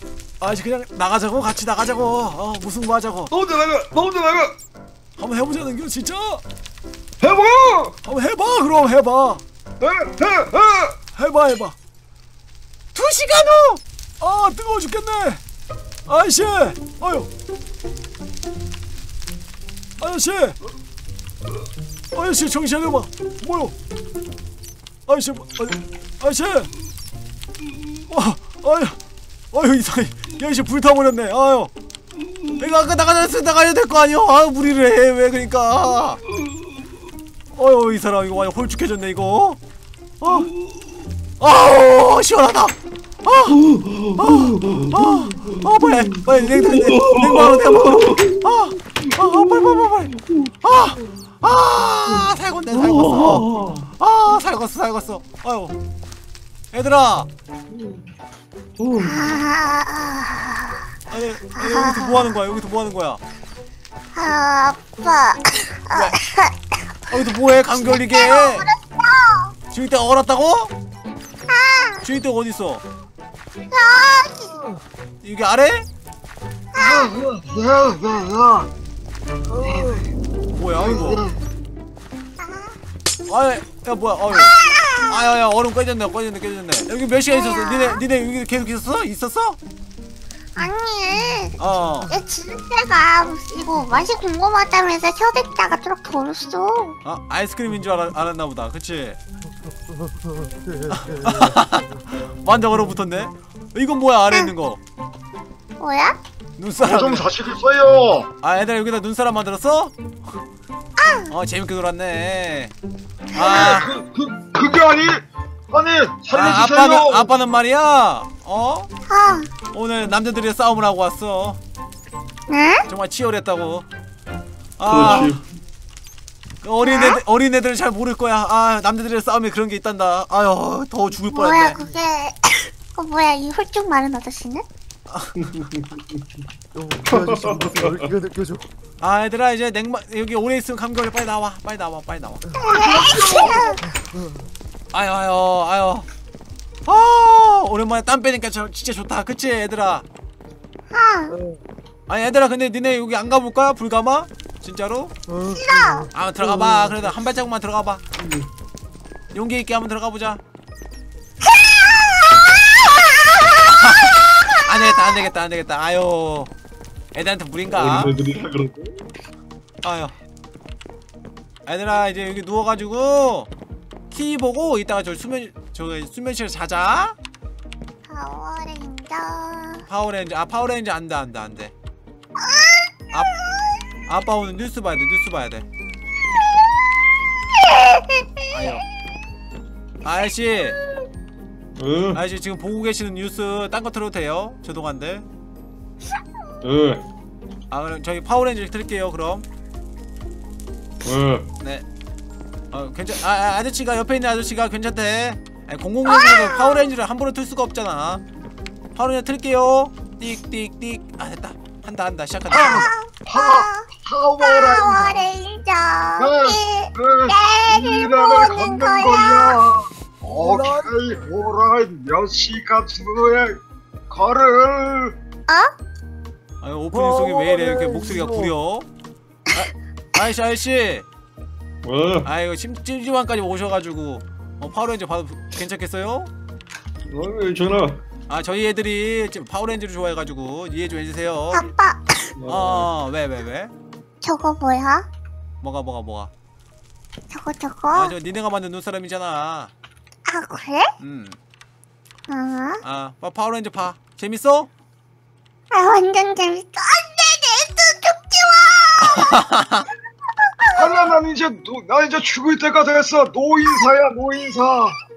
아이씨 그냥 나가자고 같이 나가자고. 어, 무승부하자고. 너 혼자 나가. 너 혼자 나가. 한번 해보자는 겨 진짜. 해봐. 한번 해봐 그럼 해봐. 해, 해, 해. 해봐 해봐. 두 시간 후. 아 뜨거워 죽겠네. 아이씨, 아유, 아저씨, 아저씨 정신 차려봐. 뭐요? 아저씨, 뭐- 아, 아저씨, 아, 아유, 아유 이상해. 야이씨 불타버렸네. 아유, 내가 아까 나가자 나가야 될 거 아니야? 아 무리를 해 왜 그러니까? 어휴 이 사람 이거 완전 홀쭉해졌네 이거. 어, 아우 시원하다. 아, 아, 아, 아 빨리 빨리 냉냉 냉방으로 냉방으로. 아, 아, 아 빨리 빨리 빨리. 아, 아 살겄네 살겄어. 아 살겄어 살겄어. 아유, 얘들아. 아니, 아니 여기서 뭐 하는 거야? 여기서 뭐 하는 거야? 아, 아빠. 여기서 뭐해? 감기 걸리게. 주인 때 얼었다고? 주인 때 어디 있어? 여기 아래? 뭐야 이거? 아야 야 뭐야 어휴 아야야 얼음 꺼졌네 꺼졌네 꺼졌네 여기 몇 시간 있었어? 니네 니네 여기 계속 있었어? 있었어? 아니, 어 얘 진짜가 이거 맛이 궁금하다면서 켜댔다가 저렇게 얼었어. 아, 아이스크림인 줄 알아, 알았나 보다 그치? 완전 얼어붙었네 이건 뭐야 아래 있는 거 뭐야? 눈사람 고정 사실 있어요. 아 얘들아 여기다 눈사람 만들었어? 어 재밌게 놀았네 아, 그, 그 그게 아니 아니 아 살려주세요. 아빠는 아빠는 말이야 어? 아, 오늘 남자들이 싸움을 하고 왔어 응? 정말 치열했다고 아 그렇지. 어린애들 어린애들은 잘 모를 거야 아 남자들의 싸움에 그런 게 있단다 아유 더워 죽을 뭐야 뻔했네 그게? 그 뭐야 이 홀쭉 마른 아저씨는? 어, 그 이거 느껴줘. 아 얘들아 이제 냉만 여기 오래 있으면 감기 걸려 빨리 나와 빨리 나와 빨리 나와 아유 아유 아유. 아 오랜만에 땀 빼니까 저, 진짜 좋다. 그치 얘들아? 아, 아니 얘들아 근데 니네 여기 안 가볼까? 불가마 진짜로? 어, 아 들어가봐. 그래도 한 발자국만 들어가봐. 용기 있게 한번 들어가보자. 안되겠다 안되겠다 안되겠다. 아유. 애들한테 다 그러고. 아유. 얘들아 이제 여기 누워가지고 TV 보고 이따가 저 수면 저 수면실에 자자. 파워레인저. 파워레인저 아 파워레인저 안돼 안돼 안돼. 아, 아빠 오늘 뉴스 봐야 돼 뉴스 봐야 돼. 아유 아저씨. 응, 아저씨 지금 보고 계시는 뉴스 딴 거 틀어도 돼요? 죄송한데. 응, 아 그럼 저희 파워레인저 틀게요 그럼. 응. 네. 어 괜찮. 아, 아 아 저씨가 옆에 있는 아저씨가 괜찮대. 아니 공공연수는 파워레인저를 함부로 틀 수가 없잖아. 파워레인저 틀게요. 띡띡띡. 아 됐다. 한다 한다 시작한다. 파 파워라인 파워레인저. 네. 그 이라를 보는 거야. 거야. 오케이 호라인 몇 시간 후에 걸을 어? 아유 오프닝 속이 왜 이래 이렇게 목소리가 구려? 아저씨 아저씨 왜? 아이고 찜, 찜질방까지 오셔가지고 어, 파워레인저 봐도 괜찮겠어요? 왜 전화? 아 저희 애들이 지금 파워레인저를 좋아해가지고 이해 좀 해주세요 아빠 어왜 왜 왜? 저거 뭐야? 뭐가 뭐가 뭐가 저거 저거? 아저 니네가 만든 눈사람이잖아 아 그래? 음. 응. 아 파- 파워레인저 봐 재밌어? 아 완전 재밌어. 안돼 내또 죽지 마. 아니야. 난 이제 노, 나 이제 죽을 때가 됐어. 노인사야 노인사.